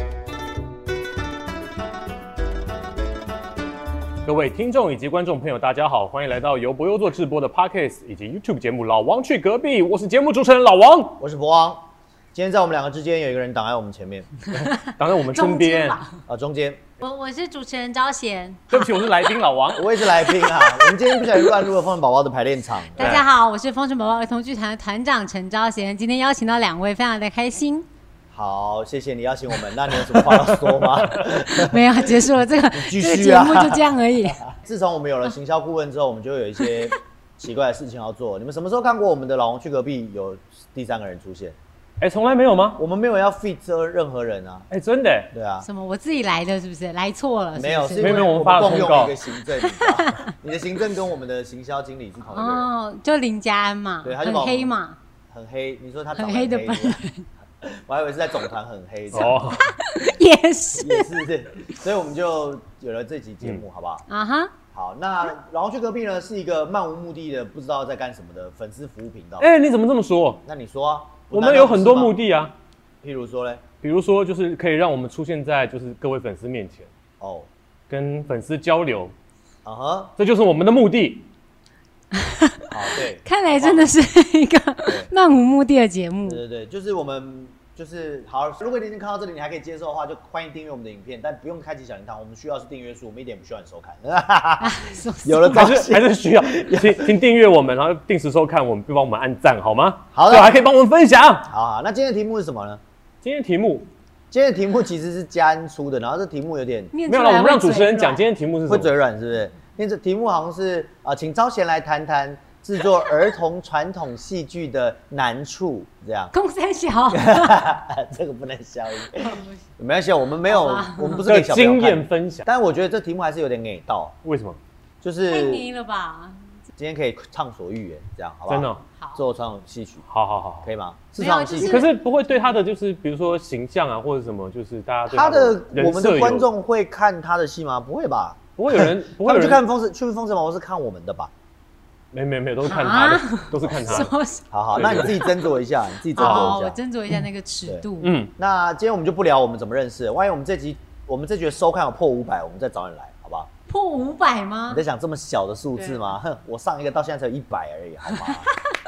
各位听众以及观众朋友，大家好，欢迎来到由博优做直播的 Podcast 以及 YouTube 节目《老王去隔壁》，我是节目主持人老王，我是博王，今天在我们两个之间有一个人挡在我们前面，挡在我们身中间边。吧。啊，中间我我是主持人招贤，对不起，我是来宾老王。我也是来宾啊。我们今天不小心乱入了风尘宝宝的排练场，大家好，我是风神宝宝儿童剧团的团长陈招贤，今天邀请到两位，非常的 开心。好，谢谢你邀请我们。那你有什么话要说吗？ 没有结束了，这个、继这个续节啊目就这样而已。自从我们有了行销顾问之后，我们就有一些奇怪的事情要做。你们什么时候看过我们的老王去隔壁有第三个人出现？哎，从来没有吗？我们没有要 feat 任何人啊，哎，真的，对啊。什么？我自己来的是不是？来错了是不是？没有，是因没有为没有我我们们发了共通用告一个行政，你知道 你的行政跟我们的行销经理是同一个人，哦，就林家安嘛，对他就把我很们黑嘛，很黑。你说他很长得黑黑的是 吧我还以为是在总团很黑这样哦，也是也是是，所以我们就有了这集节目，好不好？啊哈。好，那然后去隔壁呢是一个漫无目的的不知道在干什么的粉丝服务频道。哎，你怎么这么说？那你说啊，我们有很多目目的。的啊，譬如说嘞，比如说就是可以让我们出现在就是各位粉丝面前，哦，跟粉丝交流，啊哈，这就是我们的目的。好，对， 看来真的是一个漫无目的的节嗯目对。对对，就是我们就是好，如果你已经看到这里，你还可以接受的话，就欢迎订阅我们的影片，但不用开启小铃铛，我们需要是订阅数，我们一点不需要你收 看。啊说有了还关是系还，是需 要，请请订阅我们，然后定时收看我们，并帮我们按赞好吗？好的对还可以帮我们分享。 好好，那今天的题目是什么呢？今天题目今天的题目其实是嘉恩出的，然后这题目有点念没出有来了，我们会让主持人讲嘴。今天题目是什会嘴么？软，是不是？那这题目好像是啊、呃请招贤来谈谈制作儿童传统戏剧的难处，这 样 公 三小，这个不能消音，没关系，我们没有好吧，我们不是的给小朋友经看验分享，但我觉得这题目还是有点给到，为什么？就是太迷了吧？今天可以畅所欲言，这样好不好？真的哦，好，做传统戏曲好好好好可。以吗？是没有传统戏就曲可。是不会对他的就是比如说形象啊或者什么，就是大家对啊他的人设有我们的观众会看他的戏吗？不会吧？不会有 人不他会有们去人看《封神》去《封神榜》是看我们的吧？没没没有都是看他的，啊都是看他的。说是好好，对那你自己斟酌一下，你自己斟好，酌我一下。斟酌一下那个尺度。嗯，那今天我们就不聊我们怎么认识，万一我们这集我们这局的收看有破五百，我们再找你来，好不好？破五百吗你在？想这么小的数字吗？哼，我上一个到现在才有一百而已，好吗？